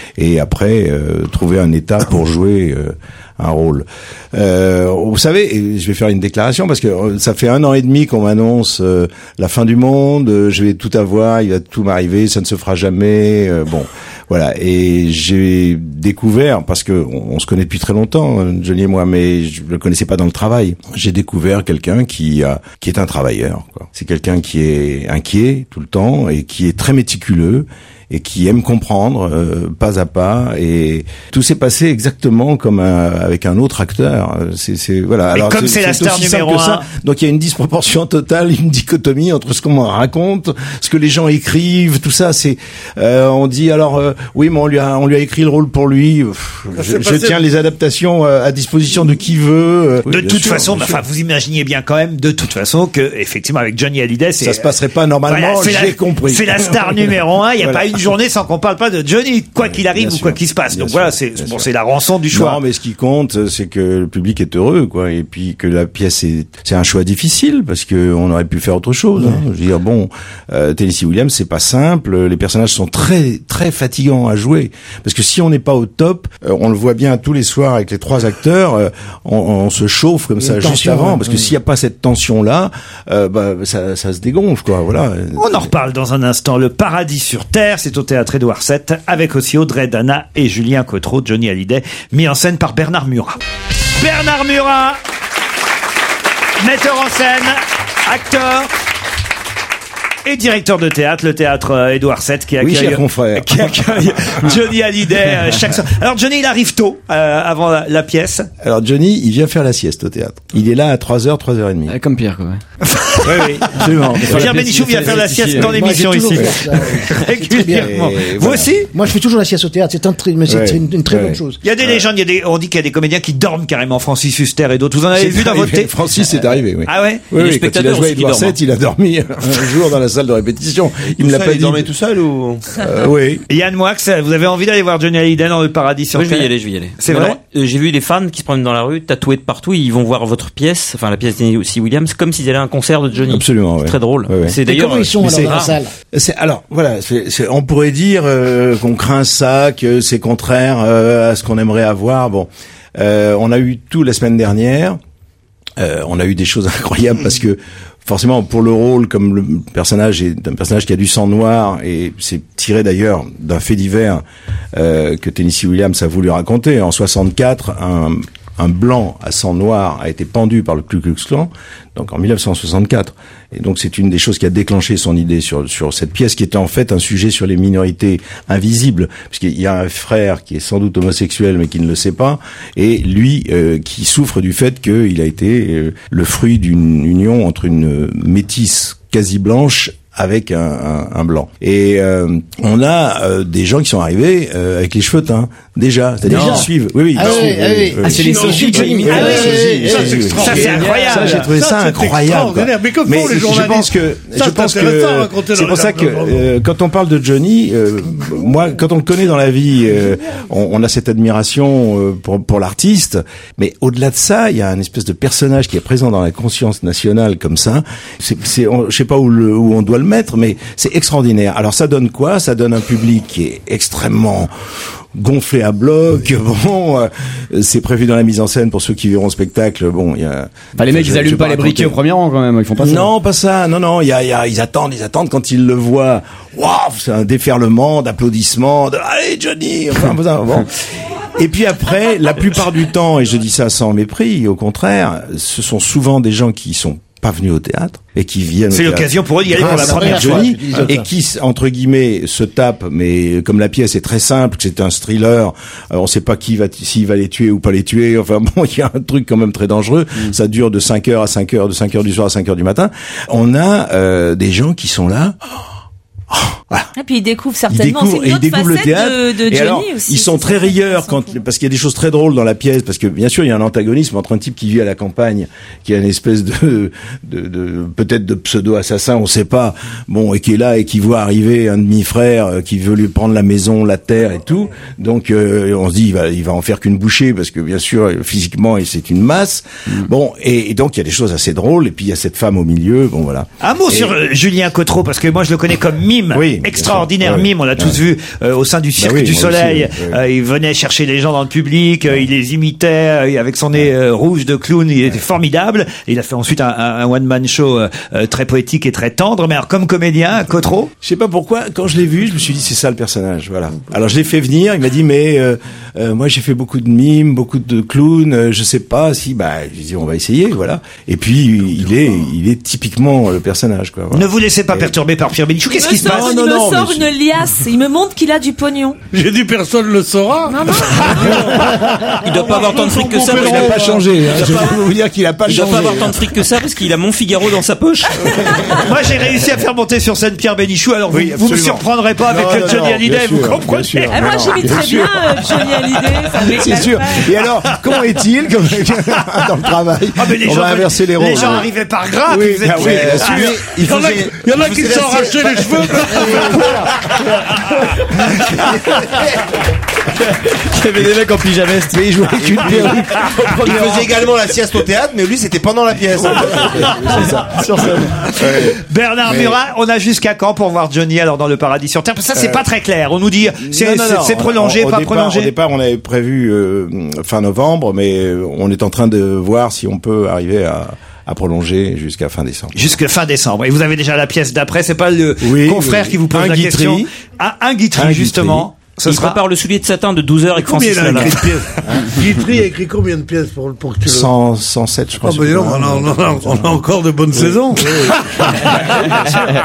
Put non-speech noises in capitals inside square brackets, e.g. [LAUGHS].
et après euh, trouver un état pour jouer euh, un rôle. Euh, vous savez, et je vais faire une déclaration parce que euh, ça fait un an et demi qu'on m'annonce euh, la fin du monde, euh, je vais tout avoir, il va tout m'arriver, ça ne se fera jamais, euh, bon. Voilà, et j'ai découvert, parce que on, on se connaît depuis très longtemps, euh, Johnny et moi, mais je le connaissais pas dans le travail. J'ai découvert quelqu'un qui a, qui est un travailleur. quoi. C'est quelqu'un qui est inquiet tout le temps et qui est très méticuleux et qui aime comprendre euh, pas à pas. Et tout s'est passé exactement comme un- avec un autre acteur. Euh, C'est, c'est voilà. Mais comme c'est la star aussi simple numéro que ça. un. Donc il y a une disproportion totale, une dichotomie entre ce qu'on m'en raconte, ce que les gens écrivent, tout ça. C'est euh, on dit alors euh, oui, mais on lui a on lui a écrit le rôle pour lui. Pff, Ça je, s'est je passé- tiens les adaptations euh, à disposition de qui veut. Euh, De toute façon, bah, enfin, vous imaginiez bien quand même, de toute façon, que effectivement, avec Johnny Hallyday, c'est- Ça se passerait pas normalement, c'est la- j'ai compris. C'est la [LAUGHS] star numéro un. Il n'y a Voilà. pas une journée sans qu'on parle pas de Johnny, quoi qu'il arrive bien ou quoi qu'il se passe. Donc voilà, c'est bon, c'est la rançon du choix. Non, mais ce qui compte, euh, c'est que le public est heureux, quoi, et puis que la pièce est, c'est un choix difficile parce que on aurait pu faire autre chose. hein. Je veux dire, bon, euh, Tennessee Williams, c'est pas simple. Les personnages sont très, très fatigants à jouer parce que si on n'est pas au top, euh, on le voit bien tous les soirs avec les trois acteurs, euh, on, on se chauffe comme Il y a ça une juste tension, avant ouais. parce que Mm. s'il n'y a pas cette tension là, bah, ça, ça se dégonfle, quoi. Voilà. On en reparle dans un instant. Le paradis sur terre, c'est au théâtre Édouard VII, avec aussi Audrey Dana et Julien Cotreau, Johnny Hallyday, mis en scène par Bernard Murat. Bernard Murat, metteur en scène, acteur. Et directeur de théâtre, le théâtre euh, Édouard VII qui Oui, accueille, cher confrère. [LAUGHS] qui accueille Johnny Hallyday euh, chaque soir. Alors Johnny, il arrive tôt euh, avant la, la pièce. Alors Johnny, il vient faire la sieste au théâtre. Il est là à 3h, Ah, 3h30. Comme Pierre, quoi. Oui, oui, [LAUGHS] [LAUGHS] absolument. Pierre Bénichou vient faire la sieste dans l'émission ici. Régulièrement. Vous aussi Moi, je fais toujours la sieste au théâtre. C'est un très- mais [LAUGHS] c'est- Ouais. c'est une, une très Ouais. bonne chose. Il y a des légendes, il y a des, on dit qu'il y a des comédiens qui dorment carrément, Francis Huster et d'autres. Vous en avez C'est vu dans votre arrivé. thé Francis [LAUGHS] est arrivé, oui. Ah ouais Oui, oui, quand il a joué à Edouard VII, il [LAUGHS] a dormi euh, un jour dans la salle de répétition. Il me l'a seul, pas il dit. dormait tout seul ou Euh, Oui. Yann Moix, vous avez envie d'aller voir Johnny Hallyday dans le paradis sur Oui, je vais y Terre aller, je vais y aller. C'est Mais vrai alors, euh, J'ai vu des fans qui se promènent dans la rue, tatoués de partout, ils vont voir votre pièce, enfin la pièce de Tennessee Williams, comme s'ils allaient à un concert de de Johnny. Absolument, ouais. C'est très drôle. Ouais, ouais. C'est Mais d'ailleurs. comment ils sont, mais alors, c'est- dans la Ah. salle C'est alors voilà, c'est- c'est- on pourrait dire euh, qu'on craint ça, que c'est contraire euh, à ce qu'on aimerait avoir. Bon, Euh, on a eu tout la semaine dernière. Euh, on a eu des choses [LAUGHS] incroyables parce que forcément pour le rôle comme le personnage est un personnage qui a du sang noir et c'est tiré d'ailleurs d'un fait divers euh, que Tennessee Williams a voulu raconter en 64 un un blanc à sang noir a été pendu par le Ku Klux Klan, donc en 1964. Et donc c'est une des choses qui a déclenché son idée sur, sur cette pièce, qui était en fait un sujet sur les minorités invisibles, parce qu'il y a un frère qui est sans doute homosexuel mais qui ne le sait pas, et lui euh, qui souffre du fait qu'il a été euh, le fruit d'une union entre une euh, métisse quasi blanche avec un, un- un blanc. Et euh, on a euh, des gens qui sont arrivés euh, avec les cheveux teints déjà, c'est-à-dire Déjà qu'ils suivent. Oui, oui, Ah ils oui, suivent, ah oui, oui. oui. Ah, c'est les sosies de Johnny Oui, Mitchell. oui, Ah oui, oui, oui, ça, oui, c'est oui. extraordinaire. Ça, j'ai trouvé Ça, ça c'est incroyable. quoi. extraordinaire. Mais que font les Je pense journalistes que, Ça, je c'est pense intéressant à que raconter dans c'est pour les ça que journaux. euh, quand on parle de Johnny, euh, moi, quand on le connaît dans la vie, euh, on, on a cette admiration euh, pour, pour l'artiste. Mais au-delà de ça, il y a un espèce de personnage qui est présent dans la conscience nationale comme ça. C'est, c'est, on- je sais pas où, le- où on doit le mettre, mais c'est extraordinaire. Alors ça donne quoi Ça donne un public qui est extrêmement gonflé à bloc. Bon, euh, c'est prévu dans la mise en scène pour ceux qui verront le spectacle. Bon, il y a. Enfin, les mecs, je- ils je allument vais pas les raconter. briquets au premier rang quand même. Ils font pas ça. Non, pas ça. Non, non. Il y a, il y a- ils attendent, ils attendent quand ils le voient. Waouh, c'est un déferlement d'applaudissements. De, Allez, Johnny. Enfin, voilà, bon. Et puis après, la plupart du temps, et je dis ça sans mépris, au contraire, ce sont souvent des gens qui sont pas venus au théâtre et qui viennent. au C'est théâtre l'occasion pour eux d'y aller pour la grâce à première fois, Johnny, tu dis ça. et qui entre guillemets se tape, mais comme la pièce est très simple, que c'est un thriller, euh, on sait pas qui va s'il va les tuer ou pas les tuer. Enfin [LAUGHS] bon, il y a un truc quand même très dangereux. Ça dure de 5 heures à 5 heures, de 5 heures du soir à 5 heures du matin. On a euh, des gens qui sont là. Et ah, puis il découvre Ils certainement. découvrent, c'est et une ils autre découvrent le facette théâtre. de, de et Johnny alors, aussi. ils sont très rieurs quand, parce qu'il y a des choses très drôles dans la pièce, parce que bien sûr, il y a un antagonisme entre un type qui vit à la campagne, qui a une espèce de, de, de- peut-être de pseudo assassin, on sait pas, bon, et qui est là et qui voit arriver un demi-frère euh, qui veut lui prendre la maison, la terre et tout. Donc, euh, on se dit, il va, il va en faire qu'une bouchée, parce que bien sûr, euh, physiquement, et c'est une masse. Bon, et, et donc, il y a des choses assez drôles, et puis il y a cette femme au milieu, bon voilà. Un mot Et- sur euh, Julien Cotreau, parce que moi je le connais comme mime, extraordinaire sûr, ouais, mime, on l'a tous vu euh, au sein du Cirque oui, du moi Soleil, aussi, ouais, Euh, il venait chercher les gens dans le public, euh, il les imitait euh, avec son nez euh, rouge de clown, il était formidable, il a fait ensuite un, one-man show euh, euh, très poétique et très tendre, mais alors comme comédien, Cotreau Je sais pas pourquoi, quand je l'ai vu, je me suis dit c'est ça le personnage, voilà. Alors je l'ai fait venir, il m'a dit mais euh, euh, moi j'ai fait beaucoup de mimes, beaucoup de clowns, euh, je sais pas si bah j'ai dit on va essayer, voilà. Et puis il est il est typiquement le personnage quoi. Ne vous laissez pas perturber par Pierre Bénichou, qu'est-ce Il qui me se sort, passe il me sort une liasse. Il me montre qu'il a du pognon. J'ai dit personne le saura. Il doit pas avoir tant de fric que ça. Il n'a pas changé, hein. Il doit Je pas- peux vous dire qu'il a pas Il doit pas changé. hein. avoir tant de fric que ça parce qu'il a mon Figaro dans sa poche. [LAUGHS] Moi j'ai réussi à faire monter sur scène Pierre Bénichou, alors vous, Oui, vous me absolument. surprendrez pas avec Non, le non, Johnny non, Hallyday, bien vous sûr, comprenez bien sûr. Eh, moi, Non, j'imite bien très sûr. bien, euh, [LAUGHS] Johnny Hallyday, ça m'éclate C'est sûr. pas. Et alors, comment est-il [LAUGHS] comme- [LAUGHS] dans le travail Ah, mais les On gens va inverser les venaient- rôles. les gens arrivaient par grappe, Oui, vous êtes bah oui, prêts. bien sûr. Ah, Il y en a- faisait- il y en a il qui faisait s'en la- arrachaient les cheveux. Il y avait des mecs en pyjama. Mais il jouait avec une perruque. [LAUGHS] Il Première faisait également la sieste au théâtre, mais lui c'était pendant la pièce. C'est ça. Bernard Mais- Murat, on a jusqu'à quand pour voir Johnny alors dans le paradis sur terre Parce que ça c'est Euh, pas très clair. On nous dit c'est Non, non, c'est- non. c'est prolongé, Au- au pas départ- Au prolongé. départ, on avait prévu euh, fin novembre, mais euh, on est en train de voir si on peut arriver à, à prolonger jusqu'à fin décembre. Jusque fin décembre. Et vous avez déjà la pièce d'après. C'est pas le confrère oui. qui vous pose Un la Guitry. question. Ah, un Guitry, Un justement. Ce il sera prépare le soulier de satin de 12 heures avec Combien Francis il a Lalanne. écrit de pièces Guitry a écrit combien de pièces pour, pour que tu le... 100 107, je Ah crois. bah dis donc, on a, on a- on a encore de bonnes saisons. [LAUGHS] [LAUGHS]